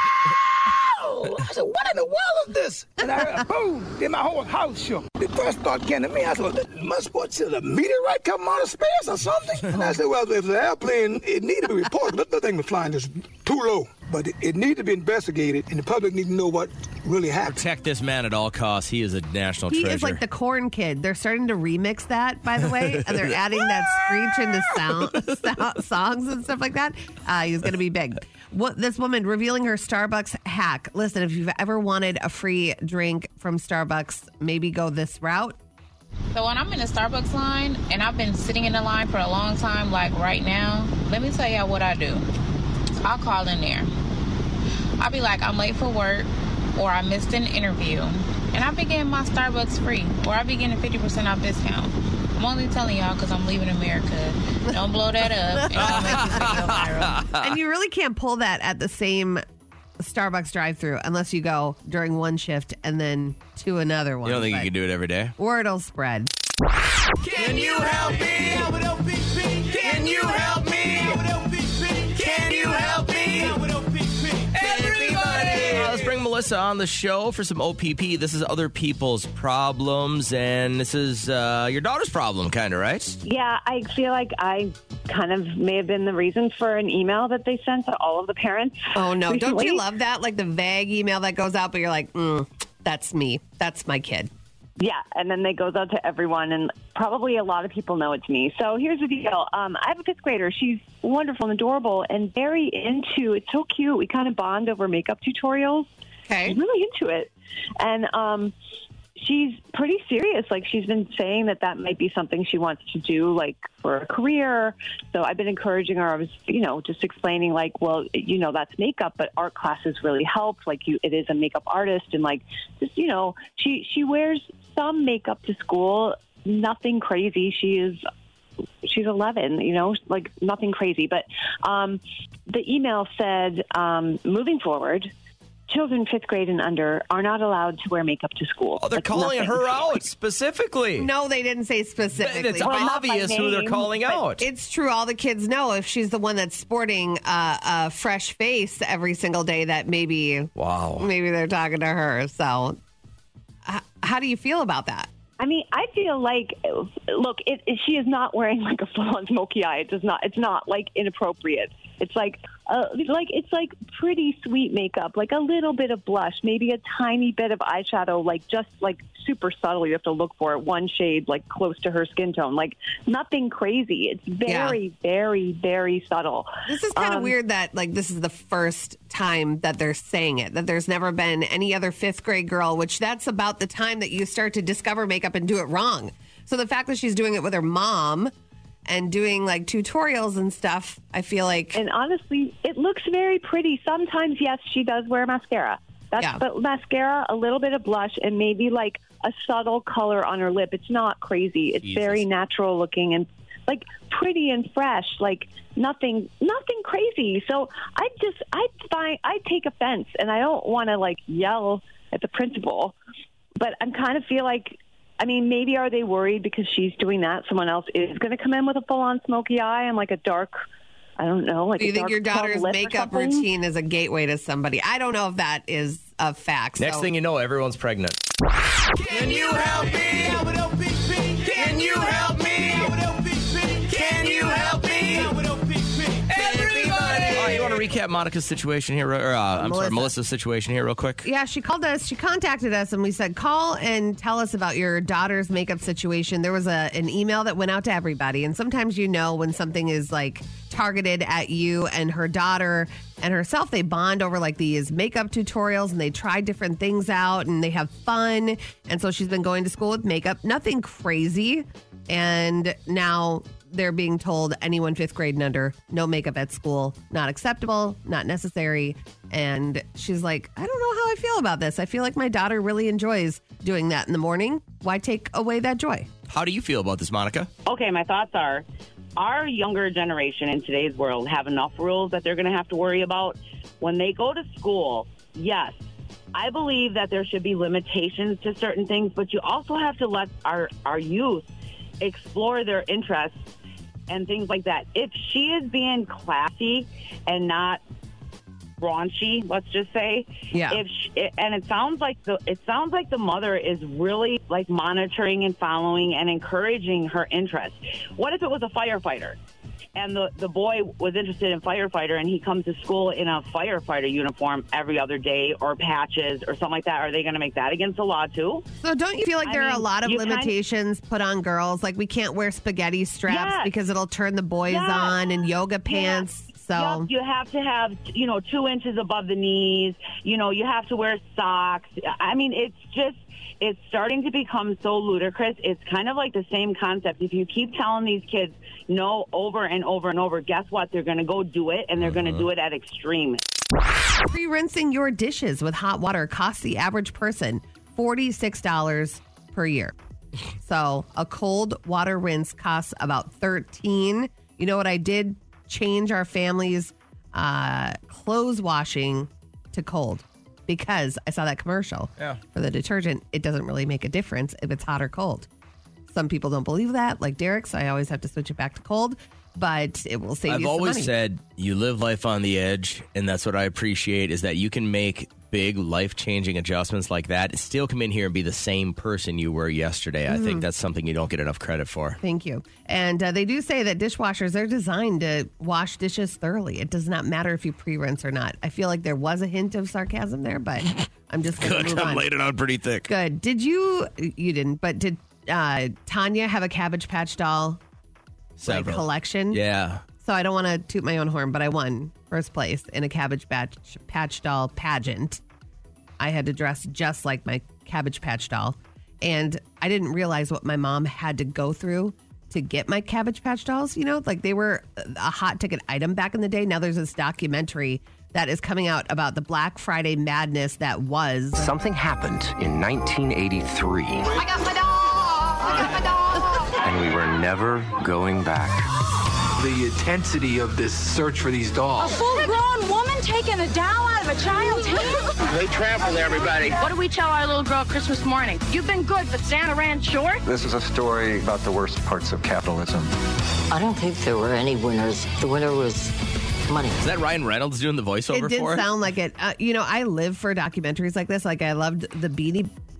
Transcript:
I said, "What in the world is this?" And I heard a boom. Then my whole house shook. The first thought came to me. I said, "Must what is it, a meteorite coming out of space or something?" And I said, "Well, if the airplane, it needed to be reported. but The thing was flying just too low, but it, it needed to be investigated, and the public need to know what really happened." Protect this man at all costs. He is a national He treasure. is like the corn kid. They're starting to remix that, by the way, and they're adding that screech into sound, sound songs and stuff like that. Uh, he's going to be big. What this woman revealing her Starbucks hack. Listen, if you've ever wanted a free drink from Starbucks, maybe go this route. So when I'm in the Starbucks line and I've been sitting in the line for a long time, like right now, let me tell y'all what I do. I'll call in there. I'll be like, I'm late for work. or I missed an interview, and I began my Starbucks free, or I began a 50% off discount. I'm only telling y'all because I'm leaving America. Don't blow that up. And don't make this video viral. Ah. and you really can't pull that at the same Starbucks drive-through unless you go during one shift and then to another one. You don't think you but- can do it every day? or it'll spread. Can you help me? Can you help me? Can you help me? Everybody! Uh, let's bring Melissa on the show for some OPP. This is other people's problems, and this is uh, your daughter's problem, kind of, right? Yeah, I feel like I kind of may have been the reason for an email that they sent to all of the parents. Oh no! Don't recently. you love that? Like the vague email that goes out, but you're like, mm, "That's me. That's my kid." Yeah, and then they goes out to everyone, and probably a lot of people know it's me. So here's the deal: um, I have a fifth grader. She's wonderful and adorable, and very into. It's so cute. We kind of bond over makeup tutorials. Okay. She's really into it, and um, she's pretty serious. Like she's been saying that that might be something she wants to do, like for a career. So I've been encouraging her. I was, you know, just explaining, like, well, you know, that's makeup, but art classes really helped. Like, you, it is a makeup artist, and like, just you know, she she wears some makeup to school. Nothing crazy. She is she's 11, you know, like nothing crazy. But um, the email said, um, moving forward, children fifth grade and under are not allowed to wear makeup to school. Oh, they're Like, calling nothing. her out specifically. No, they didn't say specifically. it's but not by obvious who they're name, calling but out. It's true. All the kids know if she's the one that's sporting uh, a fresh face every single day that maybe wow. maybe they're talking to her. So, h- how do you feel about that? I mean, I feel like, look, it, it, she is not wearing like a full-on smoky eye. It does not. It's not like inappropriate. It's like, uh, like it's like pretty sweet makeup, like a little bit of blush, maybe a tiny bit of eyeshadow, like just like super subtle. You have to look for it one shade, like close to her skin tone, like nothing crazy. It's very, very, very subtle. This is kind of Um, weird that like this is the first time that they're saying it. That there's never been any other fifth grade girl, which that's about the time that you start to discover makeup and do it wrong. So the fact that she's doing it with her mom and doing like tutorials and stuff, I feel like And honestly, it looks very pretty. Sometimes, yes, she does wear mascara. That's Yeah. but mascara, a little bit of blush, and maybe like a subtle color on her lip. It's not crazy. It's Jesus. very natural looking and like pretty and fresh. Like nothing, nothing crazy. So I just, I find, I take offense, and I don't want to like yell at the principal, but I'm kind of feel like. I mean, maybe are they worried because she's doing that? Someone else is going to come in with a full-on smoky eye and like a dark, I don't know, like do you a think dark your cloud daughter's lip or makeup something? routine is a gateway to somebody? I don't know if that is a fact. Next So- thing you know, everyone's pregnant. Can you help me? Can you help me? Can you help me? Everybody! All right, you want to recap Monica's situation here, or uh, I'm sorry, Melissa. Melissa's situation here, real quick? Yeah, she called us. She contacted us, and we said, "Call and tell us about your daughter's makeup situation." There was a an email that went out to everybody, and sometimes you know when something is like targeted at you and her daughter and herself. They bond over like these makeup tutorials, and they try different things out, and they have fun. And so she's been going to school with makeup, nothing crazy, and now. They're being told anyone fifth grade and under, no makeup at school, not acceptable, not necessary. And she's like, I don't know how I feel about this. I feel like my daughter really enjoys doing that in the morning. Why take away that joy? How do you feel about this, Monica? Okay, my thoughts are our younger generation in today's world have enough rules that they're going to have to worry about when they go to school. Yes, I believe that there should be limitations to certain things, but you also have to let our our youth explore their interests and things like that. If she is being classy and not raunchy, let's just say, Yeah. if she, and it sounds like the it sounds like the mother is really like monitoring and following and encouraging her interest. What if it was a firefighter? And the, the boy was interested in firefighter, and he comes to school in a firefighter uniform every other day, or patches, or something like that. Are they going to make that against the law too? So don't you feel like I there are a mean, lot of you kind- limitations put on girls? Like we can't wear spaghetti straps Yes. because it'll turn the boys Yes. on and yoga pants. So Yup, you have to have you know two inches above the knees. You know you have to wear socks. I mean, it's just it's starting to become so ludicrous. It's kind of like the same concept. If you keep telling these kids no over and over and over, guess what? They're going to go do it, and they're going to do it at extreme. Free rinsing your dishes with hot water costs the average person $46 per year. So a cold water rinse costs about 13. You know what I did? Change our family's uh, clothes washing to cold because I saw that commercial Yeah. for the detergent. It doesn't really make a difference if it's hot or cold. Some people don't believe that, like Derek, so I always have to switch it back to cold, but it will save I've you some always money. said you live life on the edge, and that's what I appreciate is that you can make big life changing adjustments like that. and Still come in here and be the same person you were yesterday. I Mm-hmm. think that's something you don't get enough credit for. Thank you. And uh, they do say that dishwashers are designed to wash dishes thoroughly. It does not matter if you pre-rinse or not. I feel like there was a hint of sarcasm there, but I'm just going to move on. it on pretty thick. Good. Did you? You didn't, but did uh, Tanya have a Cabbage Patch doll like, Several. collection? Yeah. So I don't want to toot my own horn, but I won first place in a Cabbage Patch Patch doll pageant. I had to dress just like my Cabbage Patch doll, and I didn't realize what my mom had to go through to get my Cabbage Patch dolls. You know, like they were a hot ticket item back in the day. Now there's this documentary that is coming out about the Black Friday madness that was. Something happened in 1983, I got my dog! I got my dog! and we were never going back. The intensity of this search for these A dolls. full grown woman taking a doll out of a child's hand? They trampled everybody. What do we tell our little girl Christmas morning? You've been good, but Santa ran short? This is a story about the worst parts of capitalism. I don't think there were any winners. The winner was money. Is that Ryan Reynolds doing the voiceover it did for it? sound like it. Uh, you know, I live for documentaries like this. Like I loved the Beanie